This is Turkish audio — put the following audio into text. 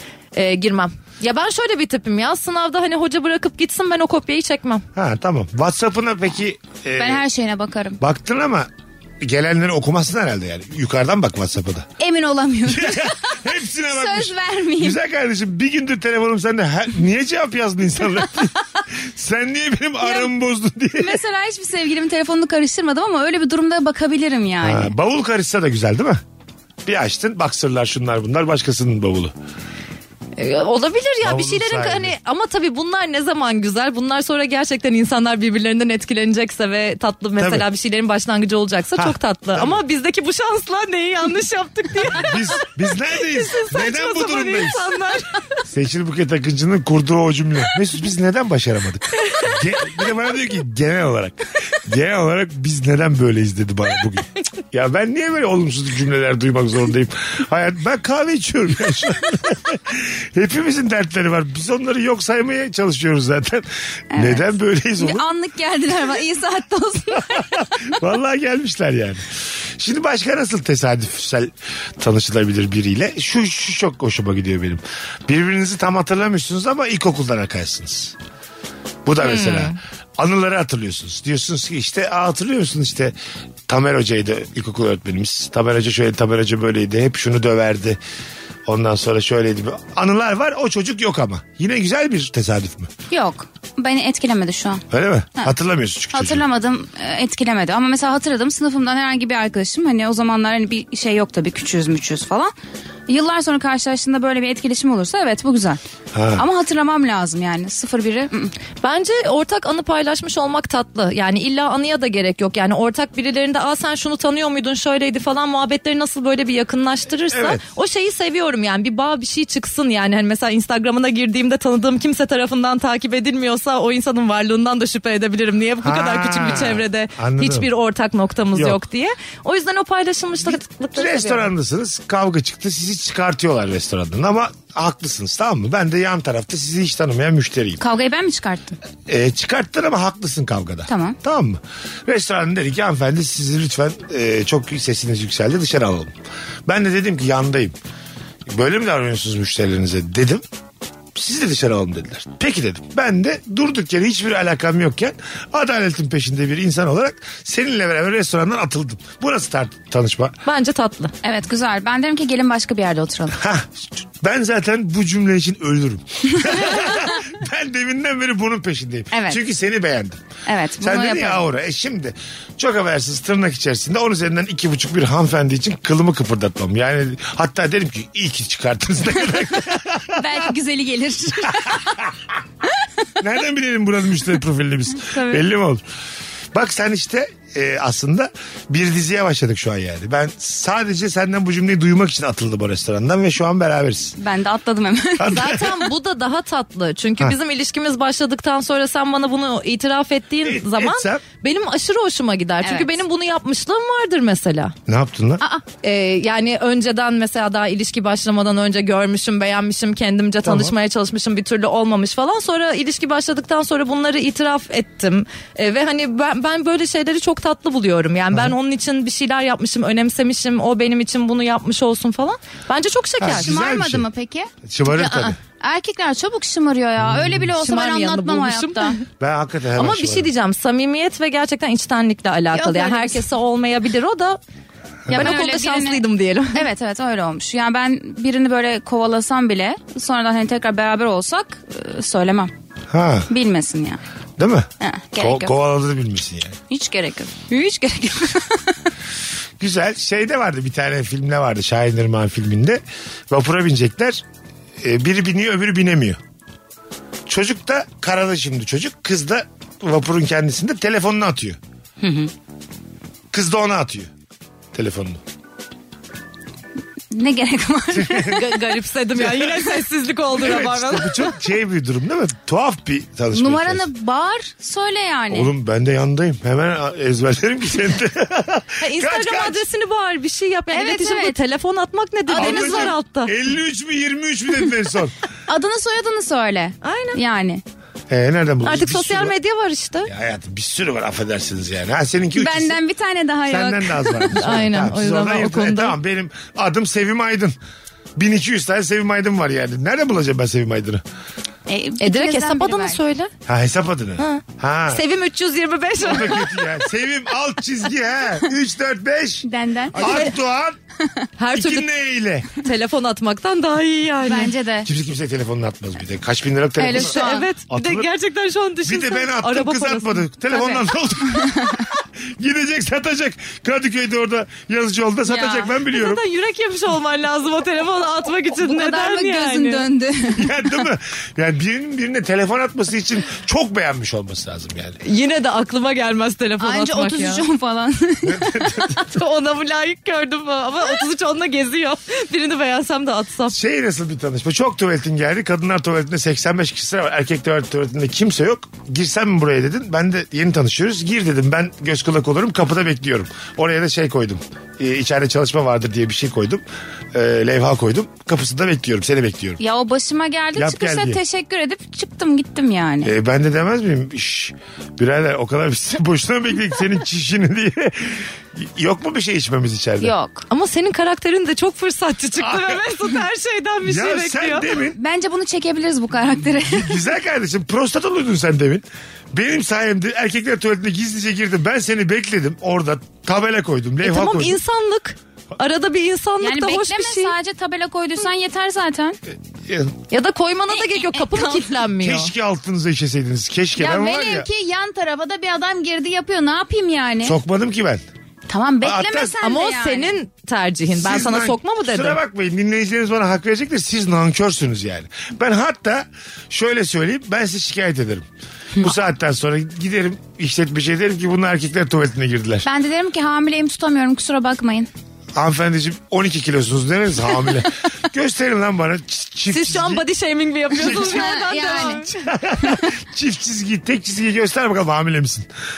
Ee, girmem. Ya ben şöyle bir tipim ya. Sınavda hani hoca bırakıp gitsin ben o kopyayı çekmem. Ha tamam. Whatsapp'ına peki e, Ben her şeyine bakarım. baktın ama gelenleri okumazsın herhalde yani. Yukarıdan bak Whatsapp'a da. Emin olamıyorum. Hepsine bakmış. Söz vermeyeyim. Güzel kardeşim bir gündür telefonum sende. Ha- niye cevap yazdın insanlar? Sen niye benim aramı bozdun diye. Mesela hiçbir sevgilimin telefonunu karıştırmadım ama öyle bir durumda bakabilirim yani. Ha, bavul karışsa da güzel değil mi? Bir açtın baksırlar şunlar bunlar başkasının bavulu. Ee, olabilir ya Davulun bir şeylerin sahibi. hani ama tabii bunlar ne zaman güzel? Bunlar sonra gerçekten insanlar birbirlerinden etkilenecekse ve tatlı mesela Tabii. bir şeylerin başlangıcı olacaksa Ha, çok tatlı. tabii. Ama bizdeki bu şansla neyi yanlış yaptık diye. Biz biz neredeyiz? neden bu saçma sapan durumdayız? insanlar. Seçil Buket Akıncı'nın kurduğu o cümle. Mesut biz neden başaramadık? Ge- bir de bana diyor ki genel olarak. Genel olarak biz neden böyleyiz dedi bana bugün. Ya ben niye böyle olumsuz cümleler duymak zorundayım? Hayat ben kahve içiyorum ya şu an. Hepimizin dertleri var. Biz onları yok saymaya çalışıyoruz zaten. Neden böyleyiz oğlum? Bir anlık geldiler bana iyi saatte olsun. Vallahi gelmişler yani. Şimdi başka nasıl tesadüfsel tanışılabilir biriyle? Şu, şu çok hoşuma gidiyor benim. Birbirinizi tam hatırlamıyorsunuz ama ilkokuldan arkadaşsınız. Bu da mesela. Anıları hatırlıyorsunuz. Diyorsunuz ki işte "Aa, hatırlıyor musun işte Tamer Hoca'ydı ilkokul öğretmenimiz. Tamer Hoca şöyle Tamer Hoca böyleydi. Hep şunu döverdi. Ondan sonra şöyleydi. Anılar var o çocuk yok ama. Yine güzel bir tesadüf mü? Yok. Beni etkilemedi şu an. Öyle mi? Hatırlamıyorsun çünkü çocuğu. Hatırlamadım, e, etkilemedi. Ama mesela hatırladım sınıfımdan herhangi bir arkadaşım hani o zamanlar hani bir şey yok tabii küçüğüz müçüğüz falan. Yıllar sonra karşılaştığında böyle bir etkileşim olursa evet bu güzel. Ha. Ama hatırlamam lazım yani. Sıfır biri. ı-ı. Bence ortak anı paylaşmış olmak tatlı. Yani illa anıya da gerek yok. Yani ortak birilerinde aa sen şunu tanıyor muydun şöyleydi falan muhabbetleri nasıl böyle bir yakınlaştırırsa Evet. o şeyi seviyorum yani bir bağ bir şey çıksın yani. Hani mesela Instagram'ına girdiğimde tanıdığım kimse tarafından takip edilmiyorsa o insanın varlığından da şüphe edebilirim. Niye bu Ha, kadar küçük bir çevrede anladım. hiçbir ortak noktamız Yok. yok, diye. O yüzden o paylaşılmışlıkları seviyorum. Restorandasınız kavga çıktı sizi çıkartıyorlar restorandan ama haklısınız tamam mı? Ben de yan tarafta sizi hiç tanımayan müşteriyim. Kavgayı ben mi çıkarttım? Ee, çıkarttın ama haklısın kavgada. Tamam. Tamam mı? Restoran dedi ki hanımefendi sizi lütfen e, çok sesiniz yükseldi dışarı alalım. Ben de dedim ki yandayım. Böyle mi davranıyorsunuz müşterilerinize dedim. Siz de dışarı alalım dediler. Peki dedim. Ben de durduk yere hiçbir alakam yokken adaletin peşinde bir insan olarak seninle beraber restorandan atıldım. Bu nasıl tar- tanışma? Bence tatlı. Evet güzel. Ben derim ki gelin başka bir yerde oturalım. Hah, ben zaten bu cümle için ölürüm. ben deminden beri bunun peşindeyim. Evet. Çünkü seni beğendim. Evet, Sen bunu dedin ya yaparım. aura. E şimdi çok habersiz tırnak içerisinde onun üzerinden iki buçuk bir hanımefendi için kılımı kıpırdatmam. Yani hatta derim ki iyi ki çıkarttınız. Ne kadar- Belki güzeli gelir. Nereden bilelim buranın müşteri profilini biz? Tabii. Belli mi olur? Bak sen işte e, aslında bir diziye başladık şu an yani. Ben sadece senden bu cümleyi duymak için atıldım o restorandan ve şu an beraberiz. ben de atladım hemen. Zaten bu da daha tatlı. Çünkü bizim ilişkimiz başladıktan sonra sen bana bunu itiraf ettiğin Et- zaman E, etsem? benim aşırı hoşuma gider. Çünkü Evet. benim bunu yapmışlığım vardır mesela. Ne yaptın lan? Ee, yani önceden mesela daha ilişki başlamadan önce görmüşüm, beğenmişim, kendimce tanışmaya çalışmışım bir türlü olmamış falan. Sonra ilişki başladıktan sonra bunları itiraf ettim. Ee, ve hani ben, ben böyle şeyleri çok tatlı buluyorum. Yani ben onun için bir şeyler yapmışım, önemsemişim. O benim için bunu yapmış olsun falan. Bence çok şeker. Ha, güzel bir Şımarmadı şey. mı peki? ı-ı. Şımarır tabii. Erkekler çabuk şımarıyor ya. Öyle bile olsa ben Şımarmayanı anlatmam bulmuşum. hayatta. Ben hakikaten hemen Ama bir şımarırım. şey diyeceğim. Samimiyet ve gerçekten içtenlikle alakalı. Yok, yani öyle herkese olmayabilir o da. Ya ben, o öyle konuda birini- şanslıydım diyelim. Evet evet öyle olmuş. Yani ben birini böyle kovalasam bile sonradan hani tekrar beraber olsak e, söylemem. Ha, Bilmesin ya. değil mi? Ha, gerek Ko- yok. kovaladığını bilmişsin yani. Hiç gerek yok. Hiç gerek yok. Güzel. Şeyde vardı bir tane filmde vardı. Şahin Irmak'ın filminde. Vapura binecekler. Ee, Biri biniyor öbürü binemiyor. Çocuk da karada şimdi çocuk. Kız da vapurun kendisinde telefonunu atıyor. Kız da ona atıyor telefonunu. ne gerek var? Ga- Garipsedim ya. Yine sessizlik oldu Evet Rabarba'da. işte bu çok şey bir durum değil mi? Tuhaf bir tanışma. hikayesi. Numaranı bağır söyle yani. Oğlum ben de yandayım. Hemen ezberlerim ki seni de. Ha, Instagram Kaç, kaç? adresini bağır bir şey yap. Yani Evet, iletişim evet. bu. telefon atmak nedir? Adınız var Ablacığım, e- altta. 53 mi 23 mi dedin en son? Adını soyadını söyle. Aynen. Yani. Ee, nereden bulacağız? Artık Bir sosyal sürü- medya var işte. Hayatım bir sürü var affedersiniz yani. Ha seninki üç isim. Benden bir tane daha yok. Senden de az var. şey Aynen, Tamam, o siz yüzden oradan ben o yırtın. E, konuda- tamam benim adım Sevim Aydın. 1200 tane Sevim Aydın var yani. Nerede bulacağım ben Sevim Aydın'ı? E, E ikinizden direkt hesap biri adını belki. söyle. Ha hesap adını. Ha. Sevim 325. O da kötü ya. Sevim alt çizgi ha. 3 4 5. Denden. Art Doğan Her iki türlü ne ile. telefon atmaktan daha iyi yani. Bence de. Kimse kimse telefonunu atmaz bir de. Kaç bin liralık Öyle telefon. şu an. Evet. Bir de Atılır. gerçekten şu an Bir düşünsene. de ben attım Araba kız parası. atmadı. Telefondan ne oldu? Gidecek satacak. Kadıköy'de orada yazıcı yolda satacak Ya. ben biliyorum. Zaten yürek yemiş olman lazım o telefonu atmak için. Bu Neden kadar mı yani? gözün döndü? yani değil mi? Yani birinin birine telefon atması için çok beğenmiş olması lazım yani. Yine de aklıma gelmez telefon Anca atmak 33 ya. on falan. Ona bu layık gördüm ama 33 onunla geziyor. Birini beğensem de atsam. Şey nasıl bir tanışma? Çok tuvaletin geldi. Kadınlar tuvaletinde 85 kişi sıra var. Erkek tuvalet- tuvaletinde kimse yok. Girsem mi buraya dedin. Ben de yeni tanışıyoruz. Gir dedim. Ben göz kulak olurum. Kapıda bekliyorum. Oraya da şey koydum. Ee, içeride çalışma vardır diye bir şey koydum. Ee, levha koydum. Kapısında bekliyorum. Seni bekliyorum. ya o başıma geldi Yap çıkışta geldi. teşekkür edip çıktım gittim yani. Ee, ben de demez miyim? Şş, birader o kadar biz boşuna mı bekledik senin çişini diye. Yok mu bir şey içmemiz içeride? Yok. Ama senin karakterin de çok fırsatçı çıktı Ay. ve Mesut her şeyden bir Ya şey sen bekliyor. demin Bence bunu çekebiliriz bu karaktere. Güzel kardeşim prostat oluyordun sen demin. Benim sayemde erkekler tuvaletine gizlice girdim. Ben seni bekledim orada tabela koydum. Levha E tamam koydum. insanlık. Arada bir insanlık yani da bekleme hoş bir şey. sadece tabela koyduysan yeter zaten. Ya, Ya da koymana da gerek yok. Kapın kilitlenmiyor. E, Keşke altınıza işeseydiniz. Keşke Ya ben var velev ya. ki yan tarafa da bir adam girdi yapıyor ne yapayım yani? Sokmadım ki ben. Tamam Hatta- bekleme sen Ama de o yani. senin tercihin. Ben Siz sana nan- sokma mı dedim? Kusura bakmayın dinleyicileriniz bana hak verecektir. Siz nankörsünüz yani. Ben hatta şöyle söyleyeyim ben size şikayet ederim. Bu saatten sonra giderim işletmeciye derim ki bunlar erkekler tuvaletine girdiler. Ben de derim ki hamileyim tutamıyorum kusura bakmayın. Hanımefendiciğim 12 kilosunuz demeniz hamile. Gösterin lan bana. Ç- çift Siz şu an çizgi- body shaming mi yapıyorsunuz? Ha, Nereden yani. devam? Çift çizgi, tek çizgi göster bakalım hamile misin?